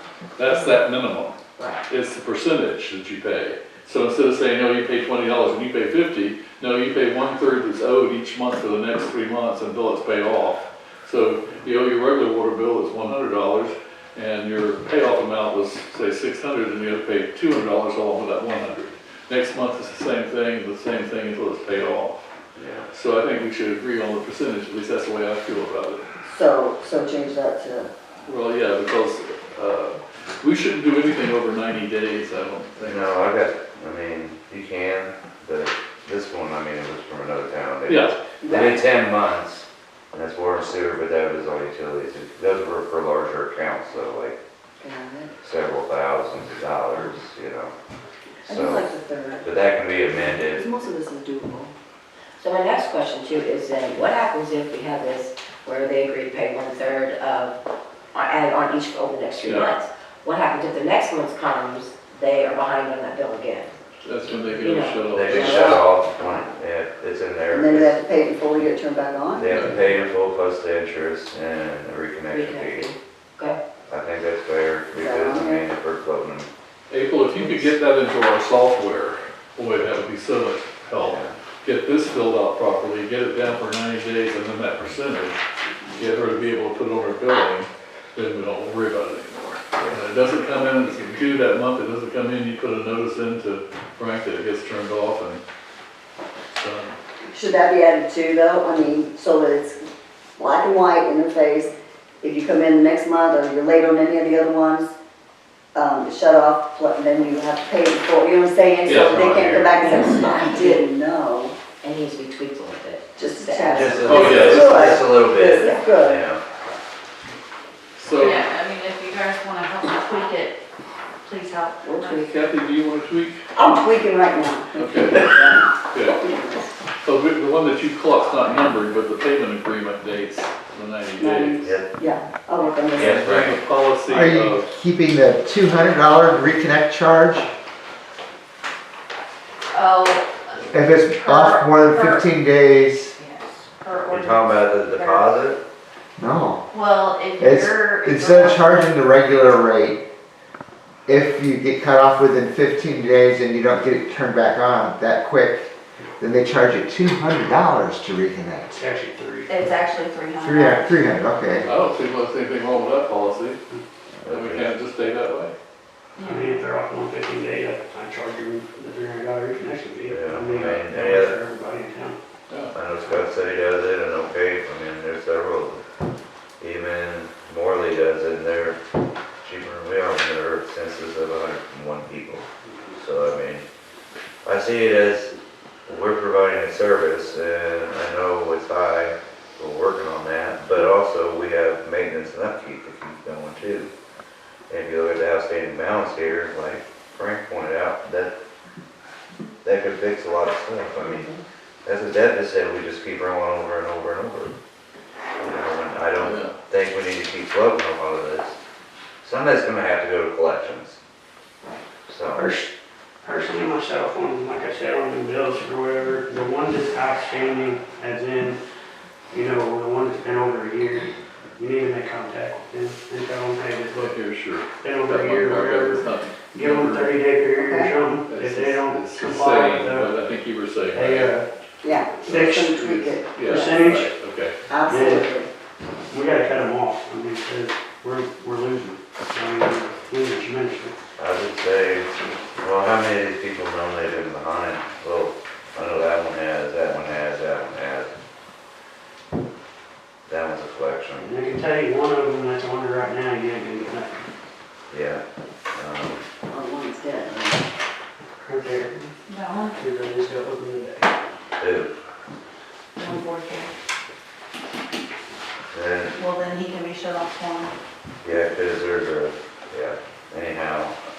That's that minimum. Right. It's the percentage that you pay. So instead of saying, no, you pay twenty dollars and you pay fifty, no, you pay one-third that's owed each month for the next three months until it's paid off. So you owe your regular water bill is one hundred dollars, and your payoff amount was, say, six hundred, dollars and you have to pay two hundred dollars off of that one hundred. dollars Next month is the same thing, the same thing until it's paid off. Yeah. So I think we should agree on the percentage, at least that's the way I feel about it. So, so change that to, Well, yeah, because, uh, we shouldn't do anything over ninety days, I don't think. No, I got, I mean, you can, but this one, I mean, it was from another town. They- Yeah, They did ten months, and that's water and sewer, but that was all utilities. Those were for larger accounts, so like several thousands of dollars, you know. I do So, like the third, but that can be amended. because most of this is doable. So my next question too is then, what happens if we have this where they agree to pay one-third of, on- added on each over the next three Yeah. months? What happens if the next month comes, they are behind on that bill again? that's when they get a shut off. They can shut off, when- yeah, it's in there. And then they have to pay it before we get it turned back on? They have to pay in full plus the interest and a reconnection fee. Okay, I think that's fair, because, I mean, if we're floating, April, if you could get that into our software, boy, that would be so much help. yeah. Get this filled out properly, get it down for ninety days, and then that percentage, get her to be able to put it on her billing, then we don't worry about it anymore. And it doesn't come in, it's due that month, it doesn't come in, you put a notice in to Frank that it gets turned off and um, it's done. Should that be added too, though? I mean, so that it's black and white in their face. If you come in the next month or you're late on any of the other ones, um, shut off, pl- then you have to pay it before, you know what I'm saying? Yeah, So they can't come back and say, I didn't know, and needs to be tweaked a little bit. just a Just test. a, Oh, yeah, just just a little This bit, is good. yeah. So Yeah, I mean, if you guys wanna help me tweak it, please help. We'll tweak. Kathy, do you want to tweak? I'm tweaking right now. Okay, good. So the the one that you clock's not numbered, but the payment agreement dates the ninety days. Yeah. Yeah, I'll work on this. Yeah. That's right. And the uh, Policy Are you of, keeping the two hundred dollar reconnect charge? Oh, If it's off more than fifteen days, yes, per You're talking ordinance. about the deposit? no. Well, if It's, you're. if instead of you're- charging the regular rate, if you get cut off within fifteen days and you don't get it turned back on that quick, then they charge you two hundred dollars to reconnect. It's actually three hundred. Three, three hundred, okay. I don't see what's anything wrong with that policy, that we can't just stay that way. I mean, if they're off on fifteen days, I I charge you the three hundred dollar reconnection fee. Yeah, I mean, I mean, that yeah. works for everybody in town. I know Scott City does it and okay, I mean, there's several, even Morley does it, and they're cheaper than we are, and their census of hundred and one people. So, I mean, I see it as, we're providing a service, and I know it's high, we're working on that, but also we have maintenance and upkeep that keeps going too. And if you look at the outstanding balance here, like Frank pointed out, that, that could fix a lot of stuff, I mean, as a deficit, we just keep rolling over and over and over. You know, and I don't Yeah. think we need to keep floating on all of this. Some of it's gonna have to go to collections. So, Pers- Personally, myself, on, like I said, on the bills or whatever, the one that's outstanding, as in, you know, the one that's been over a year, you need to make contact with them and tell them, hey, this Look look, here, sure. been over a year, or whatever. Give Give them a thirty day period or something, if they don't comply with the, But I think you were saying. they, right? uh, Yeah, Six. so tweak it, Yeah, percentage. right, Okay. absolutely. We gotta cut them off, I mean, because we're, we're losing. I mean, we're losing tremendously. I would say, well, how many of these people normally live behind? Well, I know that one has, that one has, that one has. That one's a collection, And I can tell you, one of them that's on there right now, you ain't gonna get nothing. yeah. Um, Oh, one's dead, right? Right there, That one, you're gonna just go open the day. Two, one board here. then, Well, then he can be shut off one. yeah, cause there's a, yeah, anyhow.